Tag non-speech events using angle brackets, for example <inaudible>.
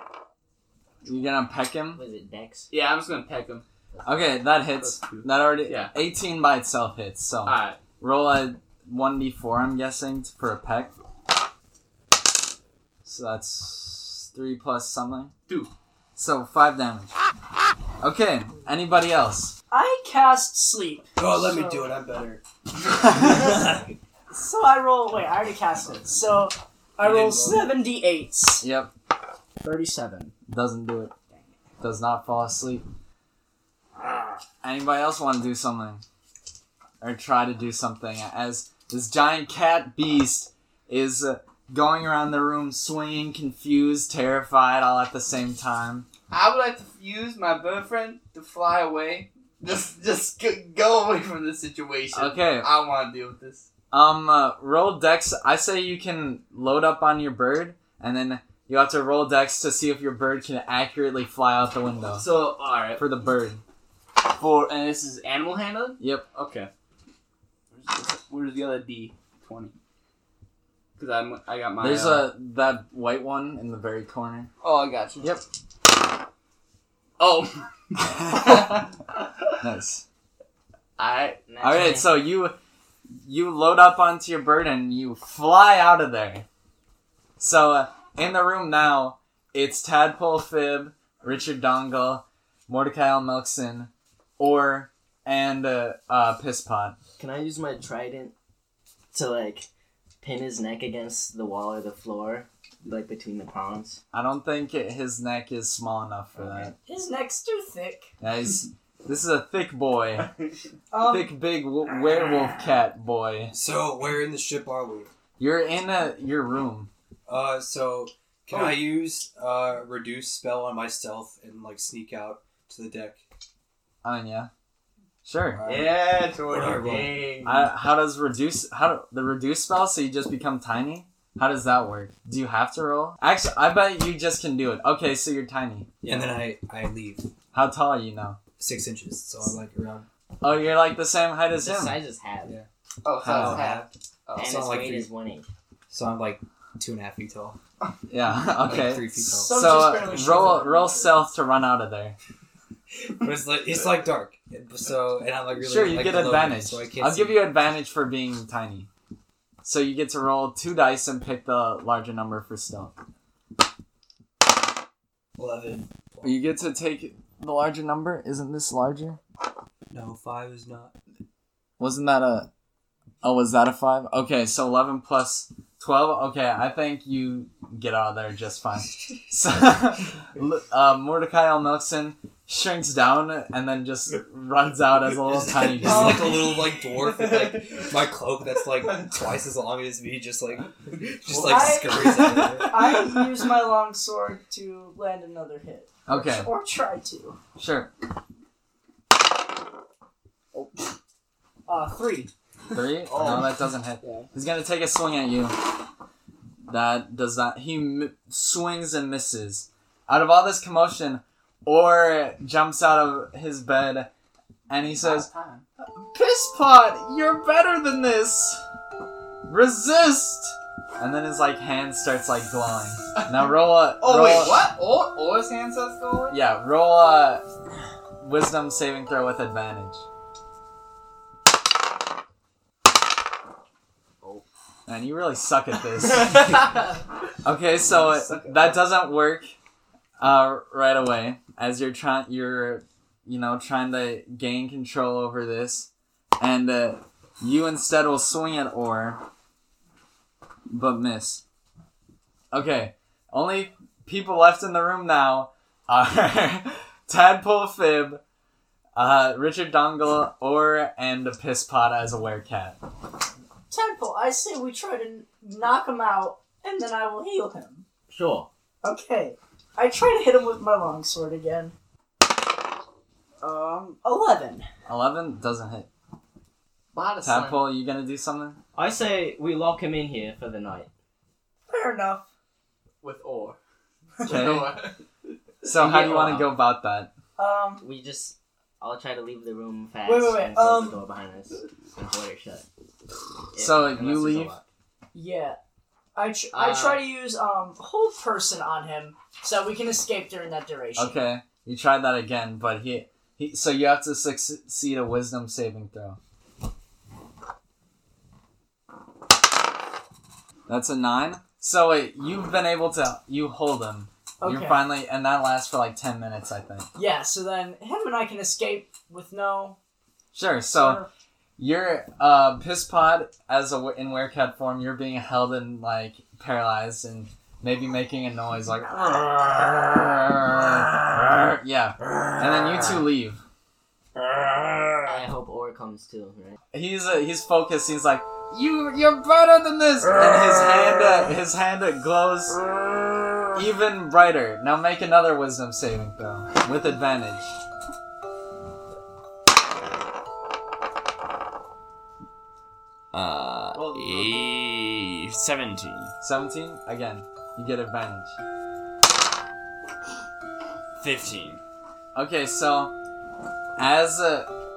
You're gonna peck him. Was it Dex? Yeah, I'm just gonna peck him. Okay, that hits. That already. Yeah. Ah. 18 by itself hits. So All right. roll a 1d4. I'm guessing t- for a peck. So that's three plus something. Two. So five damage. Okay. Anybody <laughs> else? <laughs> I cast Sleep. <laughs> Oh, let me So- do it. I'm better. So I roll. Wait, I already cast it. So I You didn't roll roll. 78s. yep. 37. Doesn't do it. Does not fall asleep. Anybody else want to do something? Or try to do something as this giant cat beast is uh, going around the room swinging, confused, terrified, all at the same time. I would like to use my bird friend to fly away. Just, just g- go away from this situation. Okay. I don't want to deal with this. Um, uh, roll dex. I say you can load up on your bird, and then you have to roll dex to see if your bird can accurately fly out the window. So, all right. For the bird, For and this is animal handling. Yep. Okay. Where's, this- where's the other D twenty? Because I'm I got my. there's uh, a that white one in the very <laughs> corner. Oh, I got you. Yep. Oh. <laughs> Nice. I All right, so you you load up onto your bird and you fly out of there. So uh, in the room now, it's Tadpole Fib, Richard Dongle, Mordecai L. Melkson, or and uh, uh, Pisspot. Can I use my trident to like pin his neck against the wall or the floor, like between the palms? I don't think it, his neck is small enough for that. His neck's too thick. Yeah, he's- this is a thick boy, Um, thick big w- werewolf cat boy. So, where in the ship are we? You're in a, your room. Uh, so can Oh. I use uh reduce spell on myself and like sneak out to the deck? I mean, yeah, sure. Alright. yeah, Whatever. Jordan. dang. I, how does reduce how do, the reduce spell? So you just become tiny. How does that work? Do you have to roll? Actually, I bet you just can do it. Okay, so you're tiny. And then I I leave How tall are you now? six inches, so I'm like around. Oh, you're like the same height The as him. size is half, Yeah. oh, so How? it's half. Oh. and it's his not like weight three- is one eight. So I'm like two and a half feet <laughs> tall. Yeah. Like Okay. three feet tall. So just uh, barely short roll of it. roll stealth to run out of there. But it's like it's like dark. So and I'm like really sure, you like, get low, advantage. So I can't I'll give see. you advantage for being tiny. So you get to roll two dice and pick the larger number for stealth. eleven. You get to take the larger number. Isn't this larger? No, five <laughs> is not. Wasn't that a? Oh, was that a five? Okay, so eleven plus twelve. Okay, I think you get out of there just fine. so, <laughs> l- uh, Mordecai L. Nelson shrinks down and then just runs out as a little <laughs> tiny Just dude. like a little like dwarf with like my cloak <laughs> that's like twice as long as me, just like just like I- scurries out of there. I use my long sword to land another hit. Okay, Or try to. sure. Uh, three. Three? No, that doesn't hit. Yeah. He's gonna take a swing at you. That does not. He m- swings and misses. Out of all this commotion, or jumps out of his bed, and he says, time. "Piss pot, you're better than this. Resist." And then his like hand starts like glowing. Now roll a. Oh roll wait, a- what? Or Or's ancestral? Yeah, roll a wisdom saving throw with advantage. Man, you really suck at <laughs> this. Okay, so You suck that at that. doesn't work uh, right away. As you're trying, you're you know trying to gain control over this, and uh, you instead will swing at Or, but miss. Okay, only people left in the room now are <laughs> Tadpole Fib, uh, Richard Dongle, Or, and Pisspot as a werecat. Temple, I say we try to knock him out, and then I will heal him. Sure. Okay. I try to hit him with my long sword again. Um, eleven. Eleven doesn't hit. Lot of sun. Tadpole, you gonna do something? I say we lock him in here for the night. Fair enough. with Or. Okay. <laughs> With Or. So how do you Yeah. want to go about that? Um, We just. I'll try to leave the room fast. Wait, wait, wait, And close um, the door behind us and hold it shut. If- So unless you there's a leave? lock. yeah. I, tr- I Uh, try to use um whole person on him so we can escape during that duration. Okay, you tried that again, but he, he so you have to succeed a wisdom saving throw. That's a nine. So wait, you've been able to you hold him. Okay. You're finally, and that lasts for like ten minutes, I think. Yeah. So then him and I can escape with no. Sure. So you're uh, piss pod as a in werecat form. You're being held and like paralyzed and maybe making a noise like yeah, and then you two leave. I hope Or comes too, right? he's uh, he's focused. He's like, you you're better than this, and his hand uh, his hand uh, glows even brighter. Now make another wisdom saving throw with advantage. Uh, Well, okay. eh, 17. Seventeen again. You get advantage. 15. Okay, so as uh,